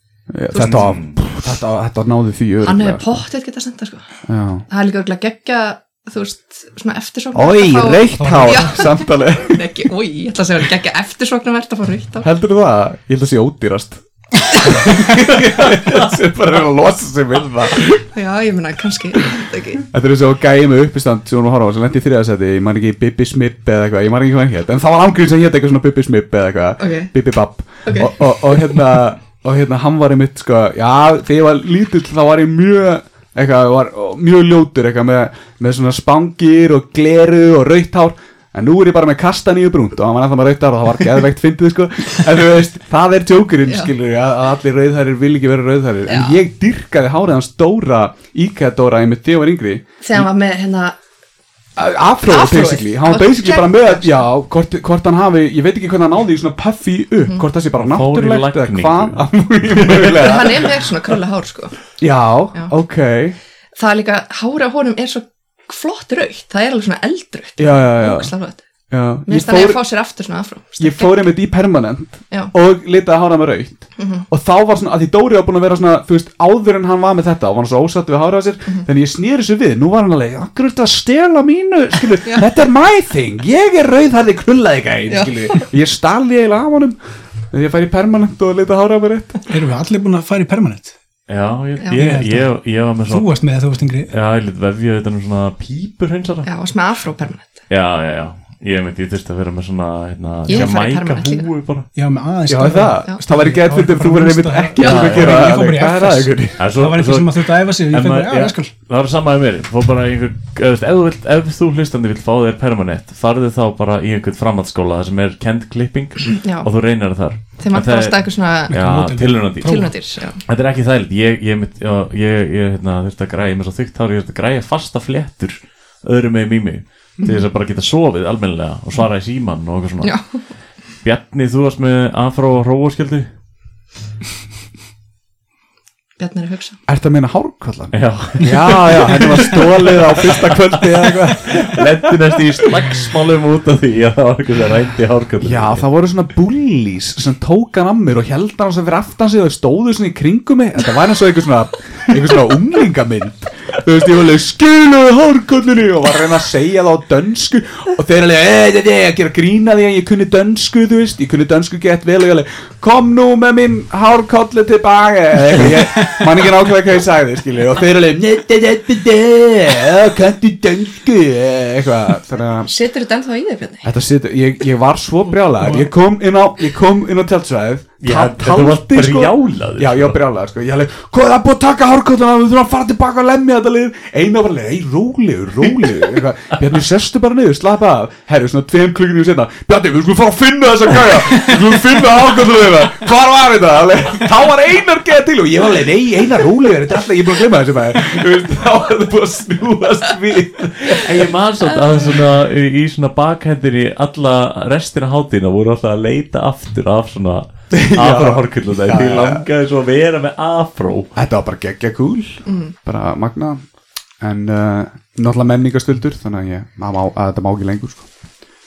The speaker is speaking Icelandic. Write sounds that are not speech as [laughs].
Þetta, var- pff, þetta, þetta náði því hann örugglega, hefur pottið geta senda sko Já. það er líka örugglega geggja, þú veist, svona eftirsóknarvert að Ói, fá- reitt hár, [laughs] Já. samtali Nei, ekki, ói, ég ætla að segja að geggja eftirsóknarvert að fá rautt á Heldur það? Ég held að sé [laughs] ódýrast [laughs] Það er bara að losa sig við það já, ég meina, kannski, þetta ekki Þetta er eins og gæði með uppistand sem hún var að horfa á sem lendi í þriðasæti, ég man ekki Bibi Smip eða eitthvað, ég man ekki hvað hann hétt, en það var ángríð sem hétt eitthvað svona Bibi Smip eða eitthvað, Ok. Bibi Bab Ok. og, og, og hérna og hérna hann var einmitt sko, já þegar ég var lítill þá var ég mjög eitthvað, var mjög ljótur eitthvað með, með svona spangir og gleru og rautt hár en nú er ég bara með kasta nýju brúnt og hann var ennþá með rautt hár og það var geðveikt fyndið sko en þú veist, það er tjókurinn Já. skilur að, að allir rauðhærir vil ekki vera rauðhærir en Já. ég dyrkaði hárið hans stóra íkæðdóra einmitt þegar ég var yngri þegar hann var með, hérna, afróið Afróið. basically, hann var Og basically bara geggjað. með já, hvort, hvort hann hafi, ég veit ekki hvernig hann náði í svona puffy upp, hvort það sé bara Fór í náttúrulegt eða lagningu. hvað [laughs] Mögulega. Mhm. hann er með svona krölla hár sko já, Já. ok já, það er líka, hára á honum er svo flott rautt, það er alveg svona eldrautt já, já, ógislega rautt. já. Mér Ég, finnst þannig að fór, fá sér aftur svona afró ég fór einmitt í permanent Já. og litaði hára með raukt Mhm. og þá var svona, að því Dóri var búin að vera svona þú veist, áður en hann var með þetta og var hann svo ósatt við háraða sér, Mhm. þannig ég snýri þessu við nú var hann alveg, akkur er þetta að stela mínu skilu, þetta er my thing, ég er rauðhærði knullaði gæn, Já. skilu og ég stal því eiginlega af honum þegar ég færi permanent og litaði háraða með rétt Erum við allir búin að fara í permanent? Já, ég, Já. ég, ég, ég var með Þú svona varst með það, þú varst yngri. Já, ég lít vefja þetta um svona pípur hreinsara Já, já, og svona afró permanent já, já, ég veit, ég þurfti að vera með svona hérna, Ég er að fara í Jamaica permanent líka. húi bara Já, með aðeins. Já, stærra- það, Já. það var ekki eitthvað ef þú verður einmitt ekki Já, alveg já, að gera já, ég það, fór bara í hvað er það FS. ykkur? En svo- svo- Það var eitthvað sem að þurfti að æfa sig, ég En finn maður- bara, já, já, ég skal. Það var sama með mér, fór bara í einhver eða, þú veist, ef, þú vilt, ef þú hlustandi vilt fá þér permanent farðu þá bara í einhvern framhaldsskóla sem er kent klipping Já. og þú reynir þar þegar En maður það þarf að er- eitthvað svona Já, Módel. tilhörnandi tilnættir já. Þetta er ekki þægilegt, ég, ég, mynd, já, ég, ég hérna, þurfti að græja mér svo þykkt hár, ég þurfti að græja fasta fléttur öðrum með mými til þess að bara geta sofið almennilega og svara í símann og eitthvað svona Já. Bjarni, þú varst með afró og hróaskjöldu? Bjarni er að hugsa Ertu að meina hárkvallan? Já, Já, já, henni var stólið á fyrsta kvöldi eða eitthvað lendi næst í slagsmálum út af því að það var eitthvað sem rændi hárkjöldu Já, það voru svona bullís sem tók hann af mér og held hann sem fyrir aftan sig og þeir stóðu svona í kringum mig Þetta var eins og einhver svona, einhver svona unglingamynd Þú veist, ég var alveg, skiluðu hárkvallinu og var að reyna að segja það á dönsku "Eh, og þeir alveg, eða, eða, eða, að gera grína því að ég kunni dönsku, þú veist, ég kunni dönsku gett vel og ég alveg kom nú með minn hárkollu tilbaka eða eitthvað, ég man ekki nákvæmlega hvað ég sagði skilur, og þeir eru alveg kanntu eh, dönsku eða eitthvað, þannig að Setur þetta ennþá í þér, [laughs] Bjarni? Þetta situr, ég, ég var svo brjálaður Ég kom inn á, ég kom inn á tjaldsvæðið Já, ta- þetta var taldi, sko- brjálaður, Já, ég var sko. brjálaður sko Ég hafði, hvað er það búið að taka hárkotuna Við þurfum að fara tilbaka og lemja þetta lið Einu var leið, ei, rólegur, rólegur eitthvað. Bjarni, sestu bara niður, slappa af Herri, svona tveim klukkinu setna Bjarni, við skulum fara að finna þessa gæja Við skulum finna hárkotuna þeirra Hvar var þetta? Alveg, Þá var Einar geða til og ég var leið, nei, Einar rólegur Þetta er alltaf, ég er búin að glemma þessu maður Þú veist, Þá var þetta búið að snúast við En ég man svolítið að svona í í svona bakhendir í alla restina hátíðina voru alltaf að leita aftur af svona afrahorkulluna [laughs] Já, því já. langaði svo að vera með afró Þetta var bara geggja kúl bara magna en uh, náttúrulega menningastöldur þannig að, ég, að, má, að þetta má ekki lengur [laughs] sko.